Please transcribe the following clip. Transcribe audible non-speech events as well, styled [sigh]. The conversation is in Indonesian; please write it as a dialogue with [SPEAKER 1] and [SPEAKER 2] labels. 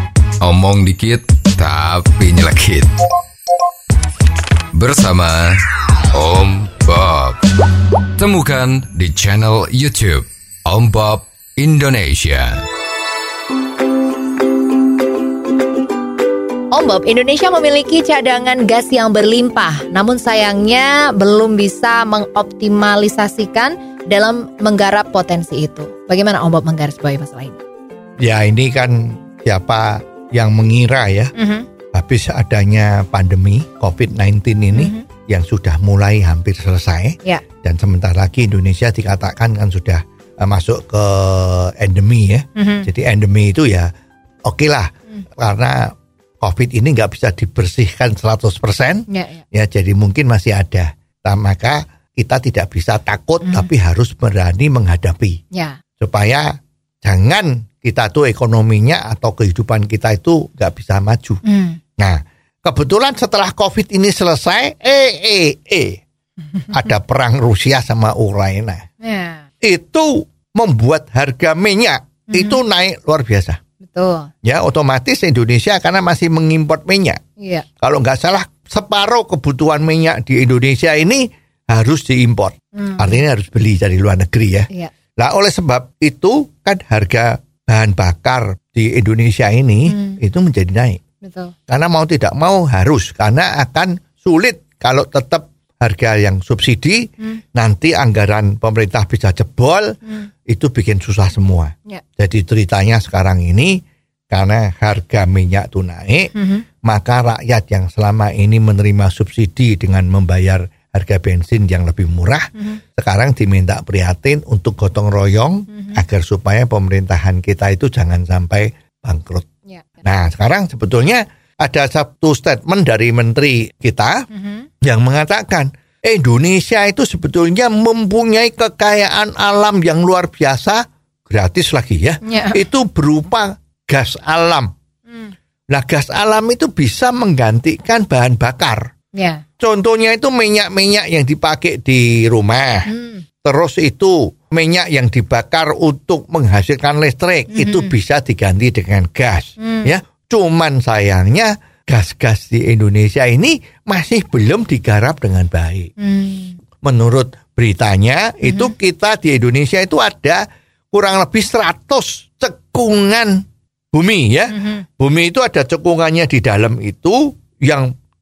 [SPEAKER 1] Omong dikit tapi nyelekit. Bersama Om Bob. Temukan di channel YouTube Om Bob Indonesia.
[SPEAKER 2] Om Bob, Indonesia memiliki cadangan gas yang berlimpah, namun sayangnya belum bisa mengoptimalisasikan dalam menggarap potensi itu. Bagaimana Om Bob menggarisbawahi masalah ini?
[SPEAKER 3] Ya ini kan siapa yang mengira ya
[SPEAKER 2] Mhm,
[SPEAKER 3] habis adanya pandemi COVID-19 ini
[SPEAKER 2] mhm.
[SPEAKER 3] yang sudah mulai hampir selesai
[SPEAKER 2] Ya.
[SPEAKER 3] dan sebentar lagi Indonesia dikatakan kan sudah eh, masuk ke endemi ya.
[SPEAKER 2] Mhm.
[SPEAKER 3] Jadi endemi itu ya oke lah
[SPEAKER 2] Hmm.
[SPEAKER 3] karena COVID ini nggak bisa dibersihkan 100%
[SPEAKER 2] Ya, ya.
[SPEAKER 3] ya jadi mungkin masih ada. Nah, maka kita tidak bisa takut
[SPEAKER 2] Mhm.
[SPEAKER 3] tapi harus berani menghadapi
[SPEAKER 2] Ya.
[SPEAKER 3] supaya jangan kita tuh ekonominya atau kehidupan kita itu nggak bisa maju.
[SPEAKER 2] Hmm.
[SPEAKER 3] Nah, kebetulan setelah COVID ini selesai, eh eh eh, [laughs] ada perang Rusia sama Ukraina.
[SPEAKER 2] Ya.
[SPEAKER 3] Itu membuat harga minyak itu naik luar biasa.
[SPEAKER 2] Betul.
[SPEAKER 3] Ya, otomatis Indonesia karena masih mengimpor minyak.
[SPEAKER 2] Iya.
[SPEAKER 3] Kalau nggak salah separuh kebutuhan minyak di Indonesia ini harus diimpor.
[SPEAKER 2] Hmm.
[SPEAKER 3] Artinya harus beli dari luar negeri ya.
[SPEAKER 2] Iya.
[SPEAKER 3] Nah, oleh sebab itu kan harga bahan bakar di Indonesia ini
[SPEAKER 2] Hmm.
[SPEAKER 3] itu menjadi naik.
[SPEAKER 2] Betul.
[SPEAKER 3] Karena mau tidak mau harus karena akan sulit kalau tetap harga yang subsidi
[SPEAKER 2] Hmm.
[SPEAKER 3] nanti anggaran pemerintah bisa jebol
[SPEAKER 2] Hmm.
[SPEAKER 3] itu bikin susah semua.
[SPEAKER 2] Ya.
[SPEAKER 3] Jadi ceritanya sekarang ini karena harga minyak itu naik
[SPEAKER 2] Mhm.
[SPEAKER 3] maka rakyat yang selama ini menerima subsidi dengan membayar harga bensin yang lebih murah
[SPEAKER 2] Mhm.
[SPEAKER 3] sekarang diminta prihatin untuk gotong royong
[SPEAKER 2] Mhm.
[SPEAKER 3] agar supaya pemerintahan kita itu jangan sampai bangkrut.
[SPEAKER 2] Ya.
[SPEAKER 3] Nah, sekarang sebetulnya ada satu statement dari menteri kita
[SPEAKER 2] Mhm.
[SPEAKER 3] yang mengatakan Indonesia itu sebetulnya mempunyai kekayaan alam yang luar biasa gratis lagi ya.
[SPEAKER 2] Ya.
[SPEAKER 3] Itu berupa gas alam.
[SPEAKER 2] Hmm.
[SPEAKER 3] Nah, gas alam itu bisa menggantikan bahan bakar.
[SPEAKER 2] Ya.
[SPEAKER 3] Contohnya itu minyak-minyak yang dipakai di rumah.
[SPEAKER 2] Hmm.
[SPEAKER 3] Terus itu minyak yang dibakar untuk menghasilkan listrik itu bisa diganti dengan gas.
[SPEAKER 2] Hmm.
[SPEAKER 3] Ya, cuman sayangnya gas-gas di Indonesia ini masih belum digarap dengan baik.
[SPEAKER 2] Hmm.
[SPEAKER 3] Menurut beritanya itu kita di Indonesia itu ada kurang lebih 100 cekungan bumi ya.
[SPEAKER 2] Mhm.
[SPEAKER 3] Bumi itu ada cekungannya di dalam itu yang